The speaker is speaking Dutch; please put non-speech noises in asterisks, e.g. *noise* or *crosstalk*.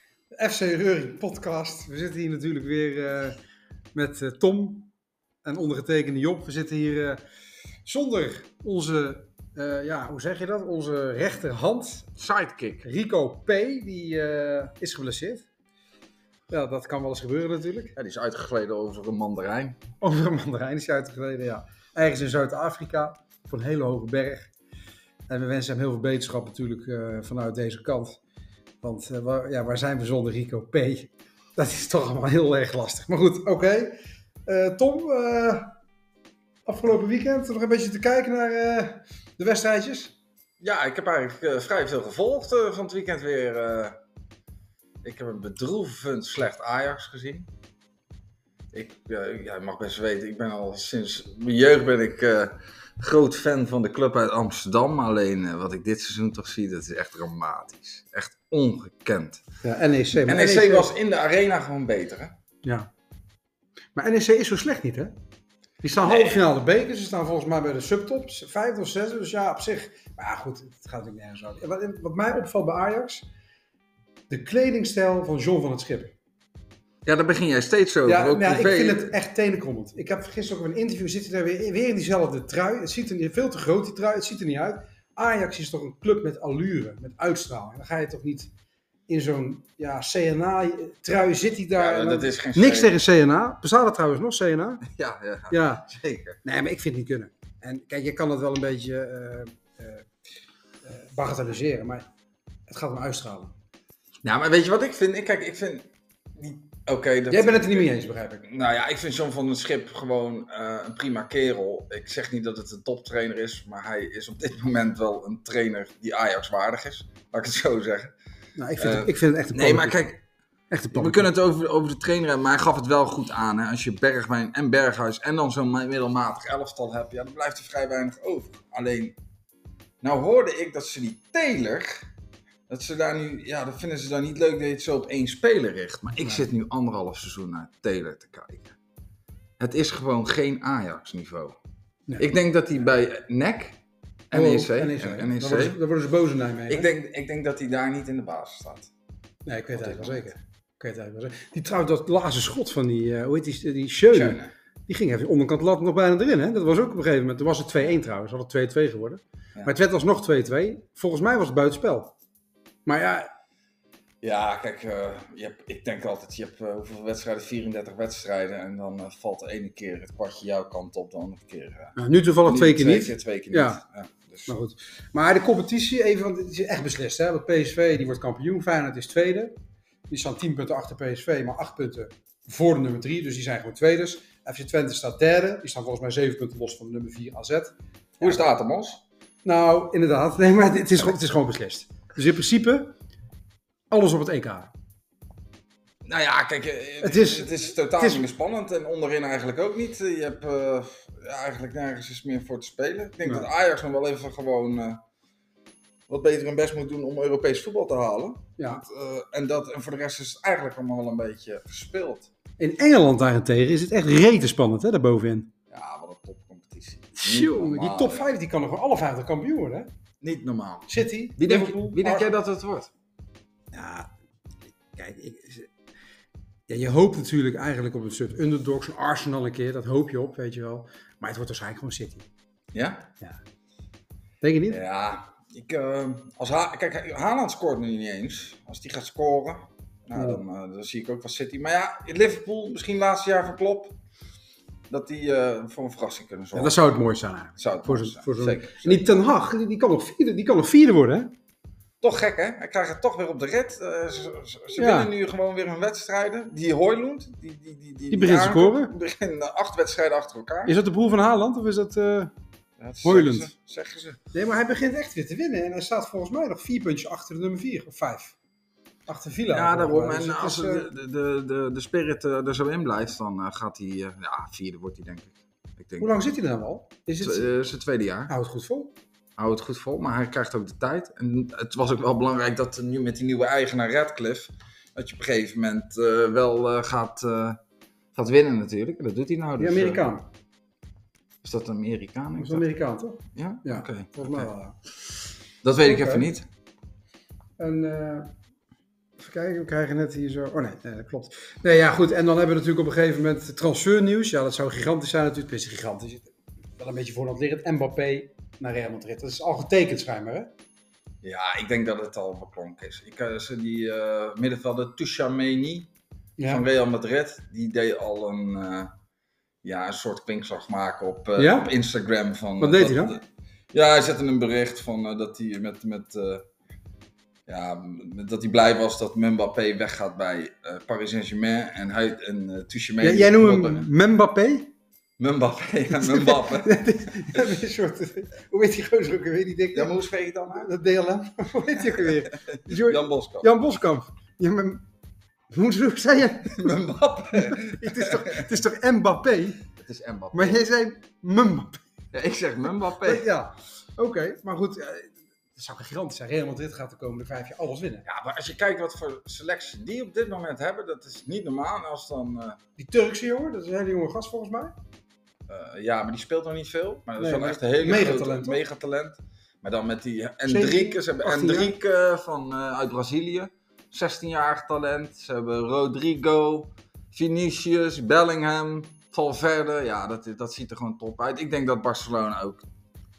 De FC Reuring podcast. We zitten hier natuurlijk weer eh, met eh, Tom en ondergetekende Job. We zitten hier eh, zonder onze, eh, ja, hoe zeg je dat? Onze rechterhand, Sidekick. Rico P. Die eh, is geblesseerd. Ja, dat kan wel eens gebeuren natuurlijk. Ja, die is uitgegleden over een mandarijn. Over een mandarijn is hij uitgereden, ja. Ergens in Zuid-Afrika, op een hele hoge berg. En we wensen hem heel veel beterschap natuurlijk eh, vanuit deze kant. Want eh, waar, ja, waar zijn we zonder Rico P? *laughs* Dat is toch allemaal heel erg lastig. Maar goed, oké. Eh, Tom, eh, afgelopen weekend nog een beetje te kijken naar eh, de wedstrijdjes. Ja, ik heb eigenlijk eh, vrij veel gevolgd eh, van het weekend weer. eh. ik heb een bedroevend slecht Ajax gezien. Ik, ja, ja, je mag best weten, ik ben al sinds mijn jeugd ben ik eh, groot fan van de club uit Amsterdam. Alleen eh, wat ik dit seizoen toch zie, dat is echt dramatisch. Echt ongekend. Ja, NEC. En eh, NEC was in de arena gewoon beter, hè? Ja. Maar NEC is zo slecht niet, hè? Die staan halve finale bekers, ze staan volgens mij bij de subtops, vijfde of zesde, dus ja, op zich. Maar ja, goed, het gaat natuurlijk nergens over. Wat, wat mij opvalt bij Ajax, de kledingstijl van John van het Schip. Ja, daar begin jij steeds over. Ja, ook nou, ik privé. vind het echt tenenkrommend. Ik heb gisteren ook in een interview zitten daar weer, weer in diezelfde trui. Het ziet er niet- veel te groot, die trui, het ziet er niet uit. Ajax is toch een club met allure, met uitstraling. Dan ga je toch niet in zo'n ja, CNA-trui zit hij daar. Ja, en dan- dat is geen Niks steek. tegen CNA. Bestaat er trouwens nog, CNA? Ja, ja, Ja. zeker. Nee, maar ik vind het niet kunnen. En kijk, je kan dat wel een beetje eh, eh, eh, bagatelliseren, maar het gaat om uitstraling. Nou, maar weet je wat ik vind? Ik, kijk, ik vind... die- Oké, dat... Jij bent het er niet mee eens, begrijp ik. Nou ja, ik vind John van den Schip gewoon eh, een prima kerel. Ik zeg niet dat het een toptrainer is, maar hij is op dit *laughs* moment wel een trainer die Ajax waardig is. Laat ik het zo zeggen. Nou, ik vind, Eh, het, Oh, ik vind het echt een Nee, maar pannenkoek. kijk, echt een we pannenkoek. kunnen het over, over de trainer hebben, maar hij gaf het wel goed aan. Hè? Als je Bergwijn en Berghuis en dan zo'n middelmatig elftal hebt, ja, dan blijft er vrij weinig over. Alleen, nou hoorde ik dat ze die Taylor, dat ze daar nu, ja, dat vinden ze dan niet leuk dat je het zo op één speler richt. Maar ik Nee. zit nu anderhalf seizoen naar Taylor te kijken. Het is gewoon geen Ajax-niveau. Nee. Ik denk dat hij bij E NEC, Oh, NEC, NEC. en- Dan, worden ze, NEC dan worden ze boos in Nijmegen. E ik denk, ik denk dat hij daar niet in de basis staat. nee, ik weet het Op dit eigenlijk wel moment. zeker. Ik weet het eigenlijk wel zeker. Die trouwens, dat laatste schot van die, eh, hoe heet die, die Schöne, Schöne. die ging even onderkant lat nog bijna erin. Hè? Dat was ook op een gegeven moment. Toen was het 2-1 trouwens, had het 2-2 geworden. Maar het werd alsnog 2-2. Volgens mij was het buitenspel. Maar ja, Ja, kijk, eh, je hebt, ik denk altijd, je hebt eh, hoeveel wedstrijden? 34 wedstrijden. En dan eh, valt de ene keer het kwartje jouw kant op, de andere keer... eh, nou, nu toevallig twee keer niet. Twee keer, twee keer Ja. niet. Ja, dus. Maar goed. Maar de competitie, even, want het is echt beslist. Hè? Want PSV die wordt kampioen, Feyenoord is tweede. Die staan 10 punten achter PSV, maar 8 punten voor de nummer 3. Dus die zijn gewoon tweeders. FC Twente staat derde. Die staan volgens mij 7 punten los van de nummer 4 AZ. Hoe is het Atomos? Nou, inderdaad. *laughs* Nee, maar het is, gewoon- het is gewoon beslist. Dus in principe, alles op het EK. Nou ja, kijk, eh, Het is- het is totaal het is- niet meer spannend. En onderin eigenlijk ook niet. Eh, Je hebt eh, ja, eigenlijk nergens is meer voor te spelen. Ik denk Nee. dat Ajax nog wel even gewoon eh, wat beter hun best moet doen om Europees voetbal te halen. Ja. Eh, en, dat, en voor de rest is het eigenlijk allemaal wel een beetje verspeeld. In Engeland daarentegen is het echt rete spannend, hè, daarbovenin. Ja, wat een topcompetitie. Niet Tjonge, die normaal, top ja. 5 die kan nog wel alle 50 kampioen worden. Hè? Niet normaal. City, Wie denk, Liverpool, wie denk jij Arsenal. dat het wordt? Ja, kijk, ik, ja, je hoopt natuurlijk eigenlijk op een soort underdogs, een Arsenal een keer, dat hoop je op, weet je wel. Maar het wordt waarschijnlijk gewoon City. Ja? Denk je niet? Ja. Ik, eh, als ha Kijk, Haaland scoort nu niet eens. Als die gaat scoren, nou, Ja. dan, eh, dan zie ik ook wel City. Maar ja, Liverpool, misschien laatste jaar van Klopp, dat die eh, voor een verrassing kunnen Ja, zorgen. dat zou het mooi zijn eigenlijk. zou het Voor mooi zo'n- zijn. voor zo'n- Zeker, En die Ten Hag, die, die kan nog vierde, die kan nog vierde worden, hè? Toch gek, hè? Hij krijgt het toch weer op de red. Eh, ze ze- ze Ja. winnen nu gewoon weer hun wedstrijden. Die Hoylund, die, die, die, *laughs* die, Die begint te aankoop, scoren. begint eh, acht wedstrijden achter elkaar. Is dat de broer van Haaland of is dat... eh, Dat zeggen Hoylund. ze, Zeggen ze. Nee, maar hij begint echt weer te winnen. En hij staat volgens mij nog vier puntjes achter de nummer vier. Of vijf. Achter Villa. Ja, daarom. Dus het En als is, eh, de, de, de, de, de spirit eh, er zo in blijft, dan eh, gaat hij... eh, ja, vierde wordt hij, denk ik. Ik denk... Hoe lang zit hij er nou al? Is het... Het is zijn tweede jaar. Houdt het goed vol. Houdt het goed vol, maar hij krijgt ook de tijd. En het was ook wel belangrijk dat er nu met die nieuwe eigenaar Radcliffe... dat je op een gegeven moment eh, wel eh, gaat, eh, gaat winnen natuurlijk. En dat doet hij nou. Die Dus, eh, Amerikaan. is dat een Amerikaan? Dat Ik is een dacht- Amerikaan, toch? Ja? Ja, Oké. volgens mij Oké. wel. ja. Dat weet ik Oké. even niet. En eh, Even kijken, we krijgen net hier zo. Oh nee, nee, dat klopt. Nee, ja, goed. En dan hebben we natuurlijk op een gegeven moment transfernieuws. Ja, dat zou gigantisch zijn natuurlijk. Het is gigantisch. Wel een beetje voorhand liggend. Mbappé naar Real Madrid. Dat is al getekend schijnbaar, hè? Ja, ik denk dat het al beklonken is. Ik, eh, ze die eh, middenvelder Tushameni van Real Madrid, die deed al een, eh, ja, een soort kwinkslag maken op, eh, Ja? op Instagram. Van, eh, Wat deed hij dat- dan? ja, hij zette een bericht van eh, dat hij met, met, eh, ja, met- dat hij blij was dat Mbappé weggaat bij eh, Paris Saint-Germain en hij en eh, Tchouaméni- Jij- jij noemt hem Mbappé? Mbappé, *laughs* ja, *laughs* Mbappé. Dat is een soort, hoe heet die gozer ook weer? Die denkt, Ja, maar hoe spreek je dan uit? dat DLM, hoe heet die ook weer? *laughs* Jo- Jan Boskamp. Jan Boskamp. Ja, maar, hoe hoe zei je? Mbappé. Het is, toch, het is toch Mbappé? Het is Mbappé. Maar jij zei Mbappé. Ja, ik zeg Mbappé. Ja, oké. Maar goed, eh, dat zou gigantisch zijn. Real Madrid gaat de komende vijf jaar alles winnen. Ja, maar als je kijkt wat voor selectie die op dit moment hebben, dat is niet normaal. En Als dan, eh, Die Turkse jongen, dat is een hele jonge gast volgens mij. eh, ja, maar die speelt nog niet veel. Maar dat Nee, is wel maar echt een hele megatalent, grote- toch? megatalent. Maar dan met die Zeven, Endriek. Ze hebben 18 jaar. Endriek eh, van, eh, uit Brazilië. 16-jarig talent. Ze hebben Rodrigo, Vinicius, Bellingham, Valverde. Ja, dat, dat ziet er gewoon top uit. Ik denk dat Barcelona ook